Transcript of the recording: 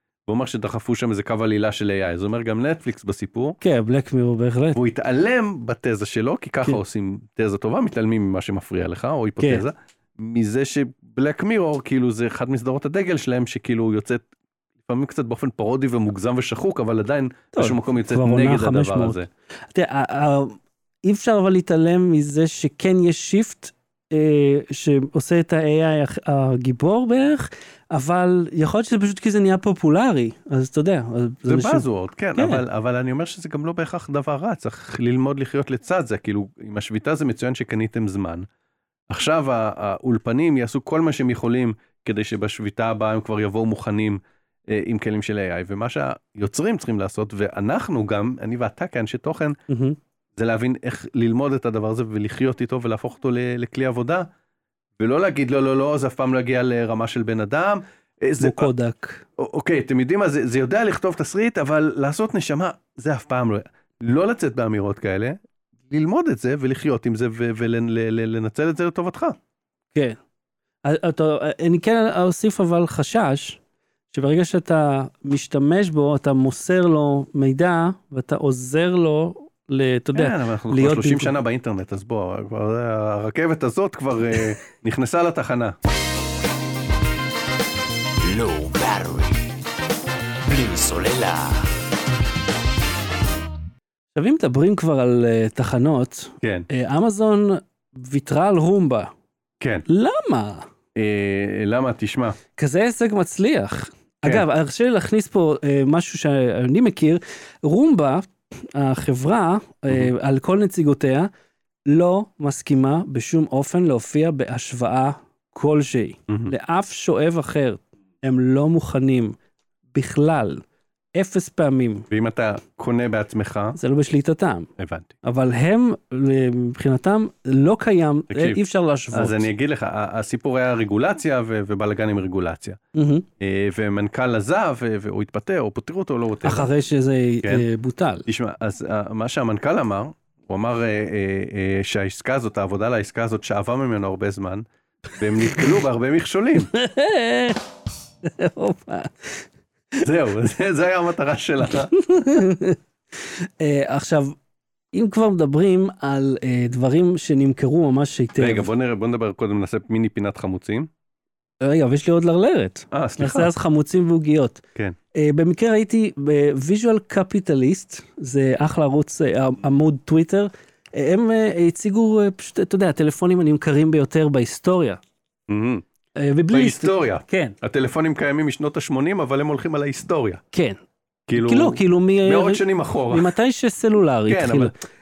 הוא אמר שדחפו שם איזה קו עלילה של AI אז הוא אומר גם נטפליקס בסיפור. כן, בלק מירור בהחלט. והוא התעלם בתזה שלו, כי ככה כן. עושים תזה טובה, מתעלמים ממה שמפריע לך, או היפותזה, כן. מזה שבלק מירור, כאילו זה אחד מסדרות הדגל שלהם, שכאילו יוצאת לפעמים קצת באופן פרודי ומוגזם ושחוק, אבל עדיין טוב, באיזשהו מקום יוצאת כבר עונה נגד הדבר 500. הזה. תראה, ה- ה- אי אפשר אבל להתעלם מזה שכן יש שיפט אה, שעושה את ה-AI הח- הגיבור בערך, אבל יכול להיות שזה פשוט כי זה נהיה פופולרי, אז אתה יודע. אז זה אנשים- באזוורד, כן, כן. אבל, אבל אני אומר שזה גם לא בהכרח דבר רע, צריך ללמוד לחיות לצד זה, כאילו, עם השביתה זה מצוין שקניתם זמן. עכשיו ה- האולפנים יעשו כל מה שהם יכולים כדי שבשביתה הבאה הם כבר יבואו מוכנים אה, עם כלים של AI, ומה שהיוצרים צריכים לעשות, ואנחנו גם, אני ואתה כאנשי תוכן, מהמם. זה להבין איך ללמוד את הדבר הזה ולחיות איתו ולהפוך אותו ל- לכלי עבודה, ולא להגיד לא, לא, לא, זה אף פעם לא יגיע לרמה של בן אדם. אה, זה, כמו קודק. א- אוקיי, אתם יודעים מה, זה, זה יודע לכתוב תסריט, אבל לעשות נשמה, זה אף פעם לא... לא לצאת באמירות כאלה, ללמוד את זה ולחיות עם זה ולנצל את זה לטובתך. כן. אז אתה- אני כן אוסיף אבל חשש, שברגע שאתה משתמש בו, אתה מוסר לו מידע, ואתה עוזר לו, ל- אתה יודע, כן, אבל אנחנו להיות כבר 30 במקום- שנה באינטרנט, אז בוא, כבר, הרכבת הזאת כבר אה, נכנסה לתחנה. Low battery. בלי סוללה. עכשיו אם מדברים כבר על אה, תחנות, כן, אה, אמזון ויתרה על רומבה. כן. למה? אה, למה? תשמע, כזה הישג מצליח. כן. אגב, הרשה לי להכניס פה אה, משהו שאני מכיר, רומבה, החברה, אה, על כל נציגותיה, לא מסכימה בשום אופן להופיע בהשוואה כלשהי, לאף שואב אחר. הם לא מוכנים בכלל, אפס פעמים, ואם אתה קונה בעצמך, זה לא בשליטתם, הבנתי. אבל הם, אה, מבחינתם, לא קיים, אה, תקשיב, אי אפשר להשוות. אז אני אגיד לך, ה- הסיפור היה רגולציה ו- ובלאגן עם רגולציה. מהמם. אה, ומנכ"ל עזב, ו- והוא התפטר, או פוטרו אותו, לא רוטר. אחרי שזה כן. אה, בוטל. תשמע, אז אה, מה שהמנכ"ל אמר, הוא אמר אה, אה, אה, שהעסקה הזאת, העבודה על העסקה הזאת שאבה ממנו הרבה זמן, והם נתקלו בהרבה מכשולים. הופה. זהו, זה- זה היה המטרה שלה. אה, עכשיו, אם כבר מדברים על אה, דברים שנמכרו ממש היטב. רגע, בוא נראה, בוא נדבר קודם, נעשה מיני פינת חמוצים. רגע, אבל יש לי עוד לרלרת. אה, סליחה. נעשה אז חמוצים ועוגיות. כן. אה, במקרה הייתי בוויז'ואל קפיטליסט, זה אחלה ערוץ, אה, עמוד טוויטר. אה, הם אה, הציגו, אה, פשוט, אתה יודע, הטלפונים הנמכרים ביותר בהיסטוריה. מהמם. אה, ובלי... בהיסטוריה. כן, הטלפונים קיימים משנות ה-80, אבל הם הולכים על ההיסטוריה. כן. כאילו, כאילו, כאילו, מ... מאות שנים אחורה. ממתי שסלולר כן, התחיל. אבל